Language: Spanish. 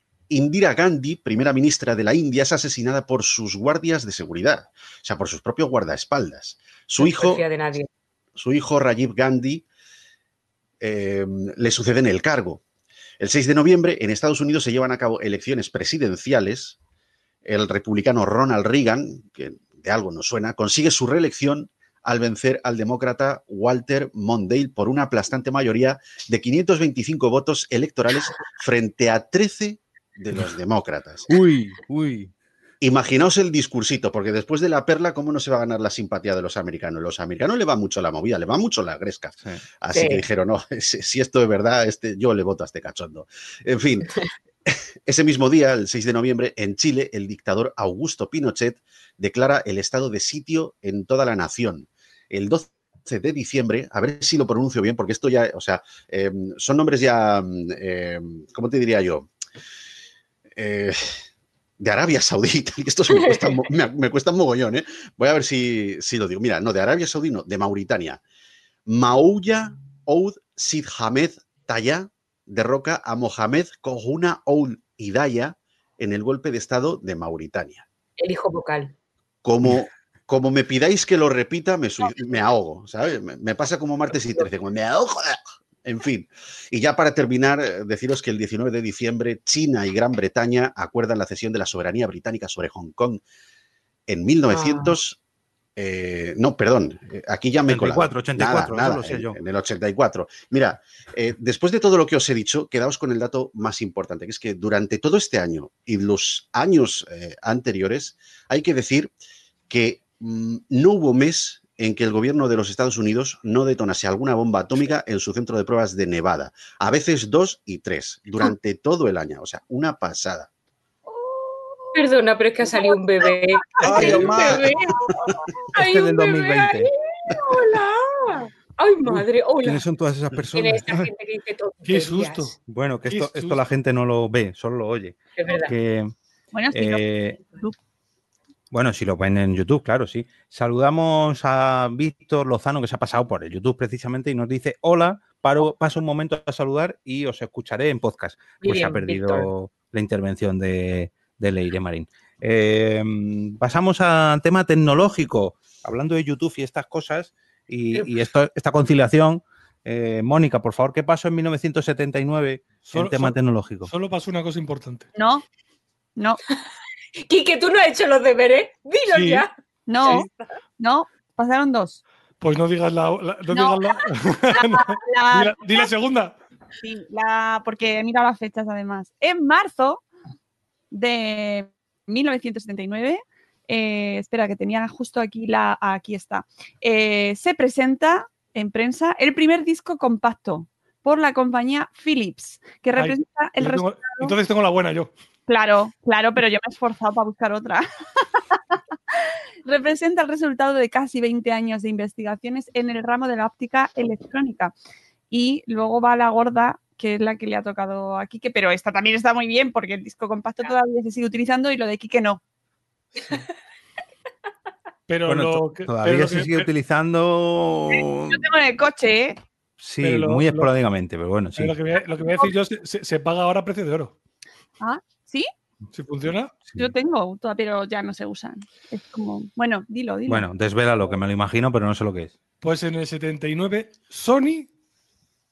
Indira Gandhi, primera ministra de la India, es asesinada por sus guardias de seguridad, o sea, por sus propios guardaespaldas. Su hijo, su hijo Rajiv Gandhi eh, le sucede en el cargo. El 6 de noviembre en Estados Unidos se llevan a cabo elecciones presidenciales. El republicano Ronald Reagan, que de algo nos suena, consigue su reelección al vencer al demócrata Walter Mondale por una aplastante mayoría de 525 votos electorales frente a 13 de los demócratas. Uy, uy. Imaginaos el discursito, porque después de la perla, ¿cómo no se va a ganar la simpatía de los americanos? Los americanos le va mucho la movida, le va mucho la gresca. Así que dijeron, no, si, esto es verdad, este, yo le voto a este cachondo. En fin, ese mismo día, el 6 de noviembre, en Chile, el dictador Augusto Pinochet declara el estado de sitio en toda la nación. El 12 de diciembre, a ver si lo pronuncio bien, porque esto ya, o sea, em, son nombres ya, em, ¿cómo te diría yo? Eh, de Arabia Saudita, y esto me cuesta, me, cuesta un mogollón, ¿eh? Voy a ver si, lo digo. Mira, no, de Arabia Saudí, no, de Mauritania. Mauya Oud Sid Hamed Taya derroca a Mohamed Kohuna Oud Hidaya en el golpe de Estado de Mauritania. El hijo vocal. Como, como me pidáis que lo repita, me, me ahogo, ¿sabes? Me, pasa como martes y 13, como me ahogo. En fin, y ya para terminar, eh, deciros que el 19 de diciembre China y Gran Bretaña acuerdan la cesión de la soberanía británica sobre Hong Kong en 1900. Ah. Eh, no, perdón, eh, aquí ya me 84, 84, nada, sé yo. En, el 84. Mira, después de todo lo que os he dicho, quedaos con el dato más importante, que es que durante todo este año y los años anteriores, hay que decir que mm, no hubo mes en que el gobierno de los Estados Unidos no detonase alguna bomba atómica en su centro de pruebas de Nevada. A veces dos y tres, durante todo el año. O sea, una pasada. Perdona, pero es que ha salido un bebé. ¡Ay, un bebé! ¡Ay, este un bebé! 2020. ¡Hola! ¡Ay, madre! Hola. ¿Quiénes son todas esas personas? ¡Qué susto! Bueno, que esto, esto la gente no lo ve, solo lo oye. Es verdad. Que, bueno, sí, eh, bueno, si lo ven en YouTube, claro, sí. Saludamos a Víctor Lozano, que se ha pasado por el YouTube precisamente, y nos dice, hola, paro, paso un momento a saludar y os escucharé en podcast. Pues ha perdido la intervención de, Leire Marín. Em, pasamos al tema tecnológico, hablando de YouTube y estas cosas, y, esto, esta conciliación. Eh, Mónica, por favor, ¿qué pasó en 1979 en tema tecnológico? Solo pasó una cosa importante. No, no. Quique, tú no has hecho los deberes. Dilo ya. No, no, pasaron dos. Pues no digas la. no, digas la. di, la, segunda. Sí, la, porque he mirado las fechas además. En marzo de 1979, eh, espera, que tenía justo aquí la. Aquí está. Eh, se presenta en prensa el primer disco compacto por la compañía Philips, que representa el resultado... Entonces tengo la buena yo. Claro, claro, pero yo me he esforzado para buscar otra. Representa el resultado de casi 20 años de investigaciones en el ramo de la óptica electrónica. Y luego va la gorda, que es la que le ha tocado a Kike, pero esta también está muy bien porque el disco compacto todavía se sigue utilizando y lo de Kike no. Pero lo que, todavía se sigue utilizando. Yo tengo en el coche, ¿eh? Sí, muy esporádicamente, pero bueno, sí. Lo que, voy a, decir yo, se, se, paga ahora a precio de oro. Ah, ¿Sí? ¿Sí funciona? Yo tengo, pero ya no se usan. Es como, bueno, dilo, dilo. Bueno, desvela lo que me lo imagino, pero no sé lo que es. Pues en el 79, Sony